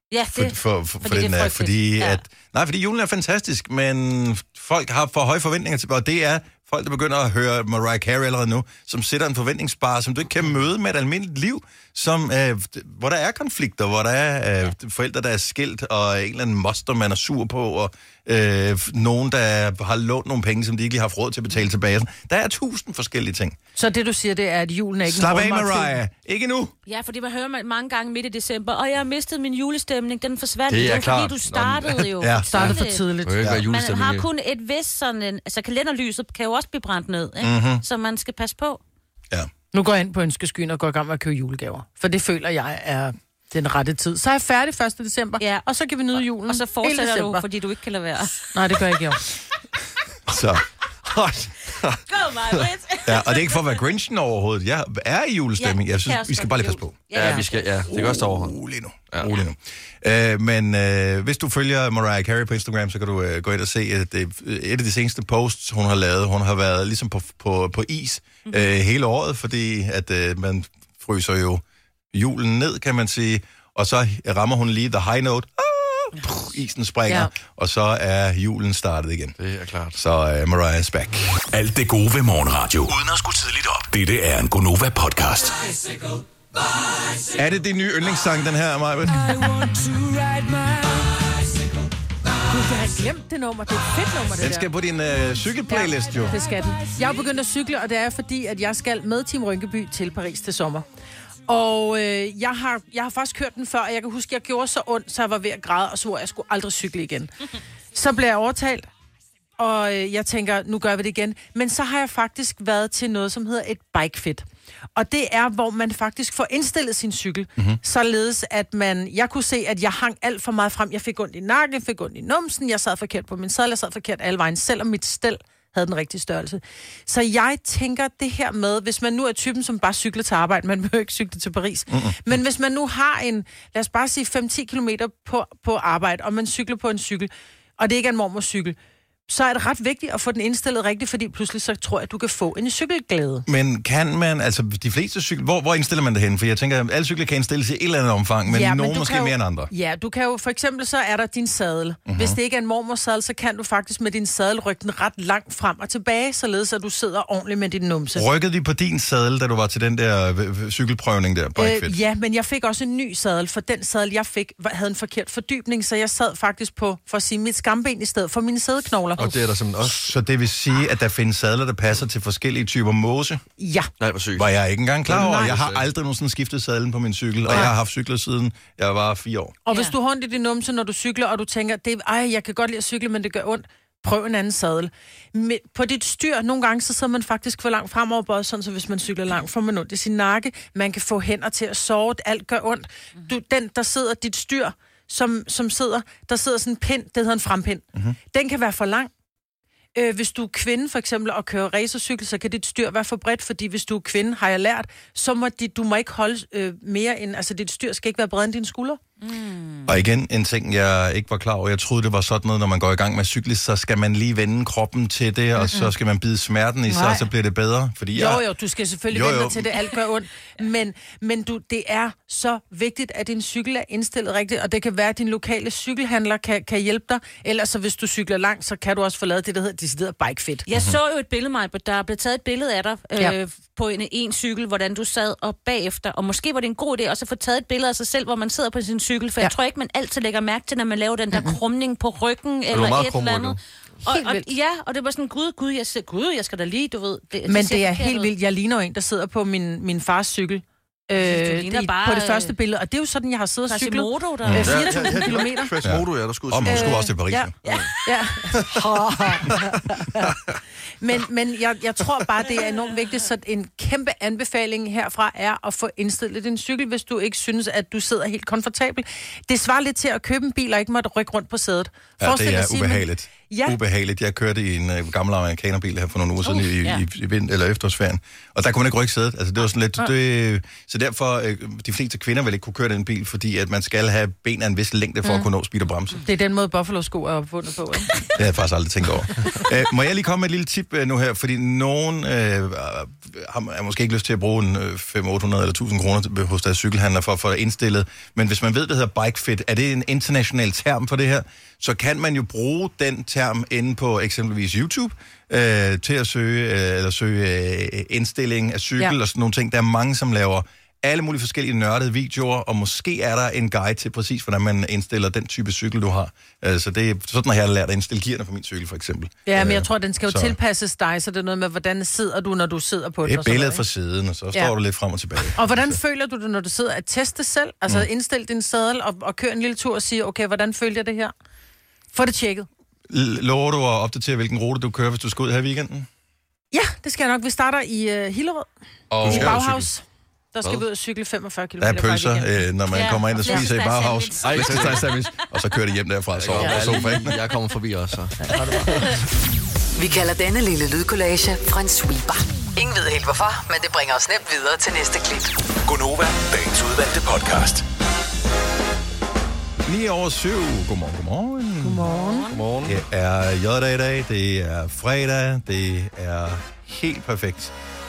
Ja, For, det... for, for, for fordi det er den er, frygteligt. fordi Ja. at, nej, fordi julen er fantastisk, men folk har for høje forventninger til, og det er folk, der begynder at høre Mariah Carey allerede nu, som sætter en forventningsbar, som du ikke kan møde med et almindeligt liv, som, øh, d- hvor der er konflikter, hvor der er øh, forældre, der er skilt, og en eller anden moster, man er sur på, og øh, f- nogen, der har lånt nogle penge, som de ikke lige har haft råd til at betale tilbage. Der er tusind forskellige ting. Så det, du siger, det er, at julen er ikke Slap en af, Hallmark-film. Mariah. Ikke nu. Ja, for det man hører man mange gange midt i december. Og jeg har mistet min julestemning, den forsvandt. Det er var klart. fordi du startede jo. Ja. Du Startede for tidligt. Det er jo ikke være Man julestemning. har kun et vist sådan en... Altså kalenderlyset kan jo også blive brændt ned, ikke? Mhm. Mm-hmm. Så man skal passe på. Ja. Nu går jeg ind på ønskeskyen og går i gang med at købe julegaver. For det føler jeg er den rette tid. Så er jeg færdig 1. december, Ja. og så kan vi nyde julen. Og så hele fortsætter du, december. fordi du ikke kan lade være. Nej, det gør jeg ikke i år. Så. Go, mig, Ja, og det er ikke for at være grinchen overhovedet. Jeg er i julestemning. Ja, Jeg kan synes, også vi skal godt bare lige lide passe på. Ja, Ja, vi skal, ja, det kan også tage overhånd. Rolig nu. Rolig nu. Øh, men øh, hvis du følger Mariah Carey på Instagram, så kan du øh, gå ind og se at det, øh, et af de seneste posts, hun har lavet. Hun har været ligesom på, på, på is Mhm. øh, hele året, fordi at øh, man fryser jo julen ned, kan man sige. Og så rammer hun lige the high note. Ah, puh, isen springer, Ja. og så er julen startet igen. Det er klart. Så øh, Mariah is back. Alt det gode ved morgenradio. Uden at skulle tidligt op. Dette er en Gonova-podcast. Er det din nye yndlingssang, den her, Øh, Maja? Du kan have glemt det nummer. Det er et fedt nummer, det Den der. skal på din øh, cykelplaylist, jo. Det skal den. Jeg er begyndt at cykle, og det er fordi, at jeg skal med Team Rynkeby til Paris til sommer. Og øh, jeg, har, jeg har faktisk kørt den før, og jeg kan huske, at jeg gjorde så ondt, så jeg var ved at græde og svor, at jeg skulle aldrig cykle igen. Så blev jeg overtalt, og øh, jeg tænker, nu gør vi det igen. Men så har jeg faktisk været til noget, som hedder et bike fit. Og det er, hvor man faktisk får indstillet sin cykel, mm-hmm. således at man... Jeg kunne se, at jeg hang alt for meget frem. Jeg fik ondt i nakken, jeg fik ondt i numsen, jeg sad forkert på min sadel, jeg sad forkert alle vejen, selvom mit stel havde den rigtige størrelse. Så jeg tænker det her med, hvis man nu er typen, som bare cykler til arbejde, man behøver ikke cykle til Paris, mm-hmm. men hvis man nu har en, lad os bare sige 5-10 km på, på arbejde, og man cykler på en cykel, og det ikke er en mormors cykel, så er det ret vigtigt at få den indstillet rigtigt, fordi pludselig så tror jeg, at du kan få en cykelglæde. Men kan man, altså de fleste cykler, hvor, hvor indstiller man det hen? For jeg tænker, at alle cykler kan indstilles i et eller andet omfang, men ja, nogen du men måske kan jo, mere end andre. Mhm. Ja, du kan jo, for eksempel så er der din sadel. Mm-hmm. Hvis det ikke er en mormors sadel, så kan du faktisk med din sadel rykke den ret langt frem og tilbage, således at du sidder ordentligt med din numse. Rykkede de på din sadel, da du var til den der øh, øh, cykelprøvning der? Bike Fit? Øh, ja, men jeg fik også en ny sadel, for den sadel, jeg fik, var- havde en forkert fordybning, så jeg sad faktisk på, for at sige, mit skamben i stedet for mine sædeknogler. Og det er der simpelthen også. Så det vil sige, at der findes sadler, der passer til forskellige typer mose? Ja, Nej, hvor sygt. Var jeg ikke engang klar over. Nej. Jeg har aldrig nogensinde skiftet sadlen på min cykel, og jeg har haft cykler siden jeg var fire år. og hvis du har ondt i din numse, når du cykler, og du tænker, det, ej, jeg kan godt lide at cykle, men det gør ondt, prøv en anden sadel. Men på dit styr, nogle gange, så sidder man faktisk for langt fremover, både sådan, så hvis man cykler langt, får man ondt i sin nakke, man kan få hænder til at sove, alt gør ondt. Du, den, der sidder dit styr, som, som sidder, der sidder sådan en pind, det hedder en frempind. Mm-hmm. Den kan være for lang, Øh, hvis du er kvinde for eksempel og kører racercykel, så kan dit styr være for bredt, fordi hvis du er kvinde, har jeg lært, så må dit, du må ikke holde øh, mere end, altså dit styr skal ikke være bredere end dine skuldre. Og igen, en ting, jeg ikke var klar over. Jeg troede, det var sådan noget, når man går i gang med at cykle, så skal man lige vende kroppen til det, og så skal man bide smerten i sig, Nej. og så bliver det bedre. Fordi jeg, Jo, jo, du skal selvfølgelig Jo, jo, jo. vende jo. dig til det, alt gør ondt. Men, men du, det er så vigtigt, at din cykel er indstillet rigtigt, og det kan være, at din lokale cykelhandler kan, kan hjælpe dig. Ellers så hvis du cykler langt, så kan du også få lavet det, der hedder decideret bikefit. Jeg så jo et billede, Maja, hvor der blev taget et billede af dig øh, Mhm. Ja. ja. på en, en cykel, hvordan du sad og bagefter. Og måske var det en god idé også at få taget et billede af sig selv, hvor man sidder på sin cykel. For ja. Ja. Mhm. jeg tror ikke, man altid lægger mærke til, når man laver den der krumning på ryggen eller meget et eller andet. krumrygget. Og, Helt og, vildt. ja, og det var sådan, gud, gud, jeg, ser, gud, jeg skal da lige, du ved. Det, Men ser det er forkert helt ud. vildt. Jeg ligner jo en, der sidder på min, min fars cykel. Øh, ligner det, bare, på det øh, første billede, og det er jo sådan, jeg har siddet og cyklet. Quasimodo, der... Øh, Mm. Ja. 4.000 kilometer. Chris Modo, ja, der skulle Og man skulle også til Paris, Ja. jo. Ja. men men jeg, jeg tror bare, det er enormt vigtigt, så en kæmpe anbefaling herfra er at få indstillet din cykel, hvis du ikke synes, at du sidder helt komfortabel. Det svarer lidt til at købe en bil og ikke måtte rykke rundt på sædet. Ja, Forestil det dig er at sige, men- ubehageligt. Ja. Ja. Ubehageligt. Jeg kørte i en øh, gammel amerikanerbil her for nogle uger siden uh, i, ja. i, i vind, eller efterårsferien, og der kunne man ikke rykke sædet. Altså, det var sådan lidt... Det, så derfor, øh, de fleste kvinder vil ikke kunne køre den bil, fordi at man skal have ben af en vis længde for mm. at kunne nå speed og bremse. Det er den måde, Buffalo-sko er opfundet på. Ikke? Det har jeg faktisk aldrig tænkt over. Æ, må jeg lige komme med et lille tip øh, nu her, fordi nogen øh, har har måske ikke lyst til at bruge en øh, 500, 800 eller 1000 kroner til- hos deres cykelhandler for at få det indstillet, men hvis man ved, det hedder bike fit, er det en international term for det her, så kan man jo bruge den term skærm inde på eksempelvis YouTube øh, til at søge, øh, eller søge øh, indstilling af cykel Ja. ja. og sådan nogle ting. Der er mange, som laver alle mulige forskellige nørdede videoer, og måske er der en guide til præcis, hvordan man indstiller den type cykel, du har. Øh, så det er sådan, har jeg lært at indstille gearne på min cykel, for eksempel. Ja, men Øh, jeg tror, den skal jo så- så. tilpasses dig, så det er noget med, hvordan sidder du, når du sidder på den. Et og sådan billede noget, fra siden, og så står Ja. du lidt frem og tilbage. ikke? Og hvordan føler du det, når du sidder at teste selv? Altså mm. indstil din sædel og, og kør en lille tur og sige, okay, hvordan følte jeg det her? Få det tjekket. L- Lover du at opdatere, hvilken rute du kører, hvis du skal ud her i weekenden? Ja, det skal jeg nok. Vi starter i uh, Hillerød, Og i skal ud og Bauhaus. Der skal Hvad? vi ud og cykle 45 km. der er pølser, øh, når man Ja, kommer ind og og spiser i flæskesteg Bauhaus. sandwich. Ej, flæskesteg sandwich. Og så kører det hjem derfra og sover på sofaen. Jeg kommer forbi også. Så. Vi kalder denne lille lydkollage en sweeper. Ingen ved helt hvorfor, men det bringer os nemt videre til næste klip. Gonova, dagens udvalgte podcast. 9 over 7. Godmorgen, godmorgen. Godmorgen. Det er J-dag i dag, det er fredag, det er helt perfekt.